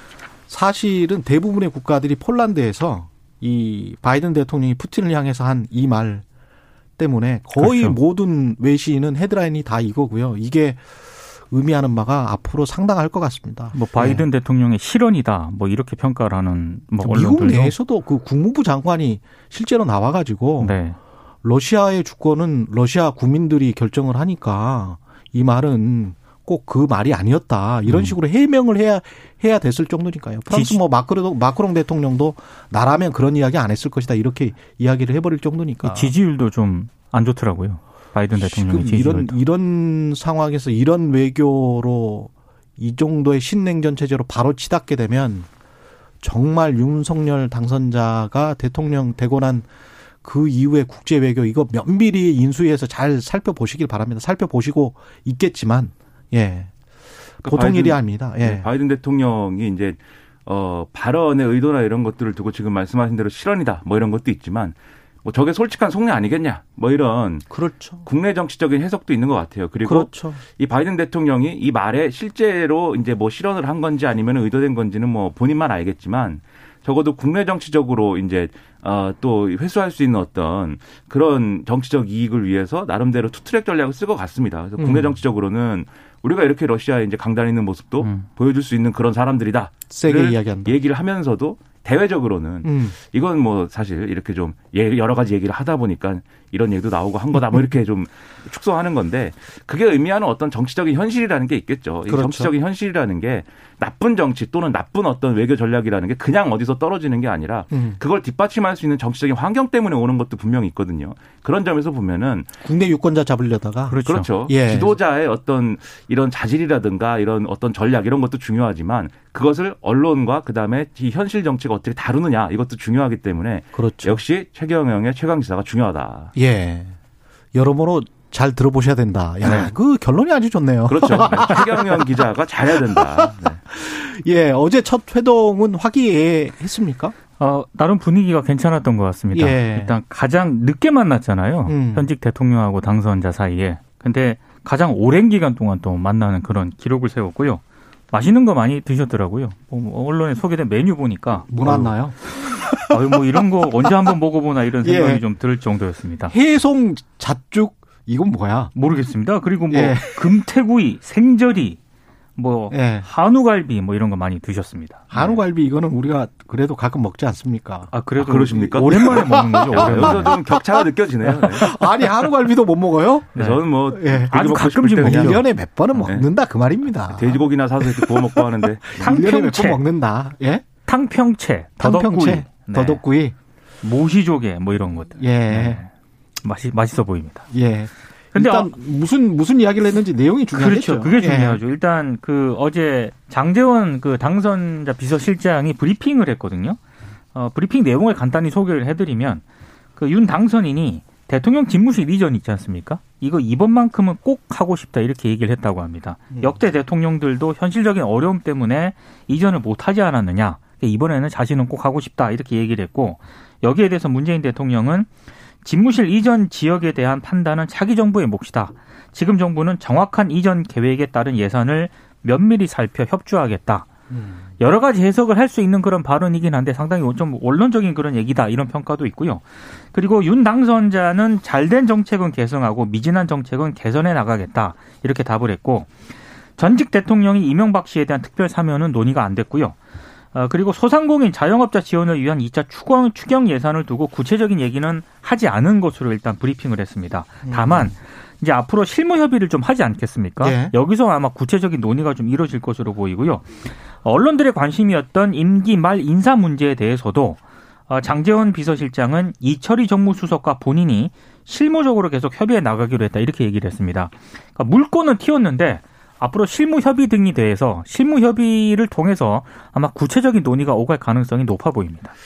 사실은 대부분의 국가들이 폴란드에서 이 바이든 대통령이 푸틴을 향해서 한 이 말 때문에 거의 그렇죠. 모든 외신은 헤드라인이 다 이거고요. 이게 의미하는 바가 앞으로 상당할 것 같습니다. 뭐 바이든 대통령의 실언이다. 뭐 이렇게 평가를 하는 뭐 예. 미국 언론들도 내에서도 그 국무부 장관이 실제로 나와 가지고 네. 러시아의 주권은 러시아 국민들이 결정을 하니까 이 말은 꼭 그 말이 아니었다 이런 음. 식으로 해명을 해야 해야 됐을 정도니까요. 프랑스 뭐 마크롱 마크롱 대통령도 나라면 그런 이야기 안 했을 것이다 이렇게 이야기를 해버릴 정도니까. 지지율도 좀 안 좋더라고요. 바이든 대통령의 지금 이런. 이런 상황에서 이런 외교로 이 정도의 신냉전 체제로 바로 치닫게 되면 정말 윤석열 당선자가 대통령 되고 난 그 이후의 국제 외교 이거 면밀히 인수위에서 잘 살펴보시길 바랍니다. 살펴보시고 있겠지만 예. 그러니까 보통 바이든- 일이 아닙니다. 예. 네, 바이든 대통령이 이제 어 발언의 의도나 이런 것들을 두고 지금 말씀하신 대로 실언이다 뭐 이런 것도 있지만 뭐 저게 솔직한 속내 아니겠냐 뭐 이런 그렇죠. 국내 정치적인 해석도 있는 것 같아요. 그리고 그렇죠. 이 바이든 대통령이 이 말에 실제로 이제 뭐 실언을 한 건지 아니면 의도된 건지는 뭐 본인만 알겠지만 적어도 국내 정치적으로 이제 어또 회수할 수 있는 어떤 그런 정치적 이익을 위해서 나름대로 투트랙 전략을 쓸 것 같습니다. 그래서 국내 음. 정치적으로는 우리가 이렇게 러시아에 이제 강단 있는 모습도 음. 보여줄 수 있는 그런 사람들이다. 세게 를 이야기한다. 얘기를 하면서도 대외적으로는 음. 이건 뭐 사실 이렇게 좀 예- 여러 가지 얘기를 하다 보니까 이런 얘기도 나오고 한 거다 뭐 이렇게 좀 축소하는 건데 그게 의미하는 어떤 정치적인 현실이라는 게 있겠죠. 이 그렇죠. 정치적인 현실이라는 게 나쁜 정치 또는 나쁜 어떤 외교 전략이라는 게 그냥 어디서 떨어지는 게 아니라 음. 그걸 뒷받침할 수 있는 정치적인 환경 때문에 오는 것도 분명히 있거든요. 그런 점에서 보면은 국내 유권자 잡으려다가 그렇죠. 그렇죠. 예. 지도자의 어떤 이런 자질이라든가 이런 어떤 전략 이런 것도 중요하지만 그것을 언론과 그다음에 이 현실 정치가 어떻게 다루느냐 이것도 중요하기 때문에 그렇죠. 역시 최경영의 최강 지사가 중요하다. 예. 여러모로 잘 들어보셔야 된다. 야, 네. 그 결론이 아주 좋네요. 그렇죠. 네. 최경영 기자가 잘해야 된다. 네. 예, 어제 첫 회동은 화기애애했습니까? 어, 나름 분위기가 괜찮았던 것 같습니다. 예. 일단 가장 늦게 만났잖아요. 음. 현직 대통령하고 당선자 사이에. 근데 가장 오랜 기간 동안 또 만나는 그런 기록을 세웠고요. 맛있는 거 많이 드셨더라고요. 뭐 언론에 소개된 메뉴 보니까 문 왔나요? 아유, 뭐 이런 거 언제 한번 먹어보나 이런 생각이 예. 좀들 정도였습니다. 해송 잣죽 이건 뭐야? 모르겠습니다. 그리고 뭐 예. 금태구이, 생저리, 뭐 예. 한우갈비 뭐 이런 거 많이 드셨습니다. 한우갈비 이거는 우리가 그래도 가끔 먹지 않습니까? 아 그래도 아, 그러십니까? 오랜만에 먹는 거죠. 오랜만에. 여기서 좀 격차가 느껴지네요. 네. 아니 한우갈비도 못 먹어요? 네, 저는 뭐 예. 아주 가끔씩 먹죠. 그냥 1년에 몇 번은 네. 먹는다 그 말입니다. 돼지고기나 사서 이렇게 구워 먹고 하는데 1년에 몇번 탕평채, 먹는다. 예? 탕평채, 더덕구이, 탕평채, 네. 더덕구이. 모시조개 뭐 이런 것들. 예. 네. 맛이 맛있어 보입니다. 예. 근데 일단 무슨 무슨 이야기를 했는지 내용이 중요하겠죠. 그렇죠. 그게 예. 중요하죠. 일단 그 어제 장재원 그 당선자 비서실장이 브리핑을 했거든요. 어, 브리핑 내용을 간단히 소개를 해드리면 그 윤 당선인이 대통령 집무실 이전 있지 않습니까? 이거 이번만큼은 꼭 하고 싶다 이렇게 얘기를 했다고 합니다. 음. 역대 대통령들도 현실적인 어려움 때문에 이전을 못 하지 않았느냐. 이번에는 자신은 꼭 하고 싶다 이렇게 얘기를 했고 여기에 대해서 문재인 대통령은 집무실 이전 지역에 대한 판단은 차기 정부의 몫이다. 지금 정부는 정확한 이전 계획에 따른 예산을 면밀히 살펴 협조하겠다. 여러 가지 해석을 할 수 있는 그런 발언이긴 한데 상당히 좀 원론적인 그런 얘기다 이런 평가도 있고요. 그리고 윤 당선자는 잘된 정책은 개성하고 미진한 정책은 개선해 나가겠다 이렇게 답을 했고 전직 대통령이 이명박 씨에 대한 특별 사면은 논의가 안 됐고요. 어, 그리고 소상공인 자영업자 지원을 위한 2차 추경, 추경 예산을 두고 구체적인 얘기는 하지 않은 것으로 일단 브리핑을 했습니다. 다만 이제 앞으로 실무 협의를 좀 하지 않겠습니까? 예. 여기서 아마 구체적인 논의가 좀 이루어질 것으로 보이고요. 언론들의 관심이었던 임기 말 인사 문제에 대해서도 어, 장재원 비서실장은 이철희 정무수석과 본인이 실무적으로 계속 협의해 나가기로 했다 이렇게 얘기를 했습니다. 그러니까 물꼬는 튀었는데 앞으로 실무 협의 등이 대해서 실무 협의를 통해서 아마 구체적인 논의가 오갈 가능성이 높아 보입니다.